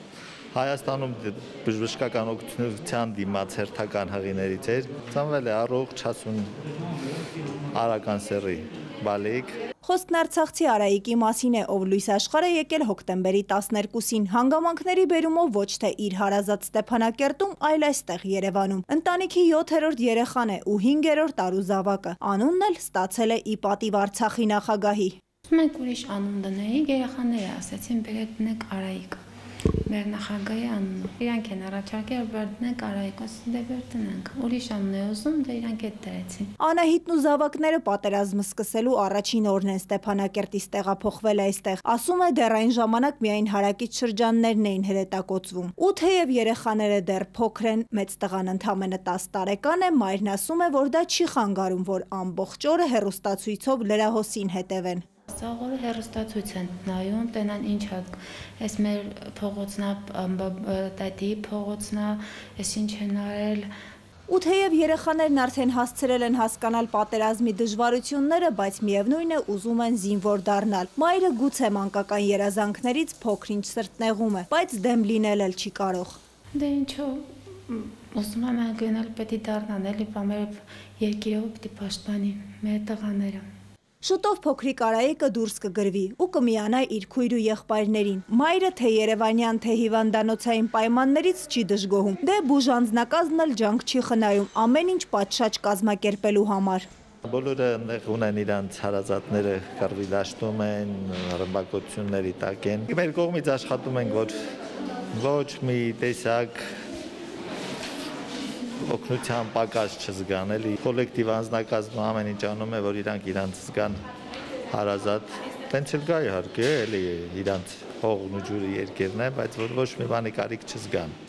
Հայաստանում բժշկական օգնության դիմաց հերթական հղիներից էր, ծնվել է առողջ 60 արական սերի բալիկ։ Խոսքն Արցախցի Արայիկի մասին է, ով լույս աշխարհ է եկել հոկտեմբերի 12-ին, հանգամանքների բերումով ոչ թե իր հարազատ Ստեփանակերտում, այլ այստեղ Երևանում։ Ընտանիքի 7-րդ երեխան է ու 5-րդ արուզավակը։ Անունն էլ ստացել է ի պատիվ Արցախի նախագահի։ Մենք ուրիշ անուն դնեինք, երեխաները ասացին բերեք դնեք Արայիկ մեր նախագահի անունը։ Իրանք են առաջարկել, որ դնենք Արայիկ, ասին դե բեր դնենք։ Ուրիշ անուն է ուզում, դե իրանք էլ դրեցին։ Անահիտն ու զավակները պատերազմը սկսելու առաջին օրն են Ստեփանակերտից տեղափոխվել այստեղ։ Ասում է դեռ այն ժամանակ միայն հարակից շրջաններն էին հրետակոծվում։ Ու թեև երեխաները դեռ փոքր են, մեծ տղան ընդամենը 10 տարեկան է, մայրն ասում է, որ դա չի խանգարում, որ ամբողջ օրը հերոստացույցով լրահոսին հետևեն։ Սաղորը հերոստացույց են նայում, տենան ինչ հա, այս մեր փողոցնա, տատի փողոցնա, այս ինչ են արել, Ու թեև երեխաներն արդեն հասցրել են հասկանալ պատերազմի դժվարությունները, բայց միևնույն է ուզում են զինվոր դառնալ։ Մայրը գուցե մանկական երազանքներից փոքրինչ սրտնեղում է, բայց դեմ լինել էլ չի կարող։ Դե ինչու ուզում եմ գնալ պետք է դառնան, էլի բամերը երկիրով պետք է պաշտպանի մեր տղաները։ Շուտով փոքրիկ Արայիկը դուրս կգրվի ու կմիանա իր քույր ու եղբայրներին։ Մայրը թե Երևանյան, թե հիվանդանոցային պայմաններից չի դժգոհում։ Դե բուժանձնակազմն էլ ջանք չի խնայում ամեն ինչ պատշաճ կազմակերպելու համար։ Բոլորը այնտեղ ունեն իրանց հարազատները, կռվի դաշտում են, ռմբակոծությունների տակ են։ Մեր կողմից աշխատում ենք, որ ոչ մի տեսակ օգնության պակաս չզգան, էլի կոլեկտիվ անձնակազմը ամեն ինչ անում է, որ իրանք իրանց զգան հարազատ։ Տենց էլ կա իհարկե, էլի իրանց հողն ու ջուրը երկերն է, բայց որ ոչ մի բանի կարիք չզգան։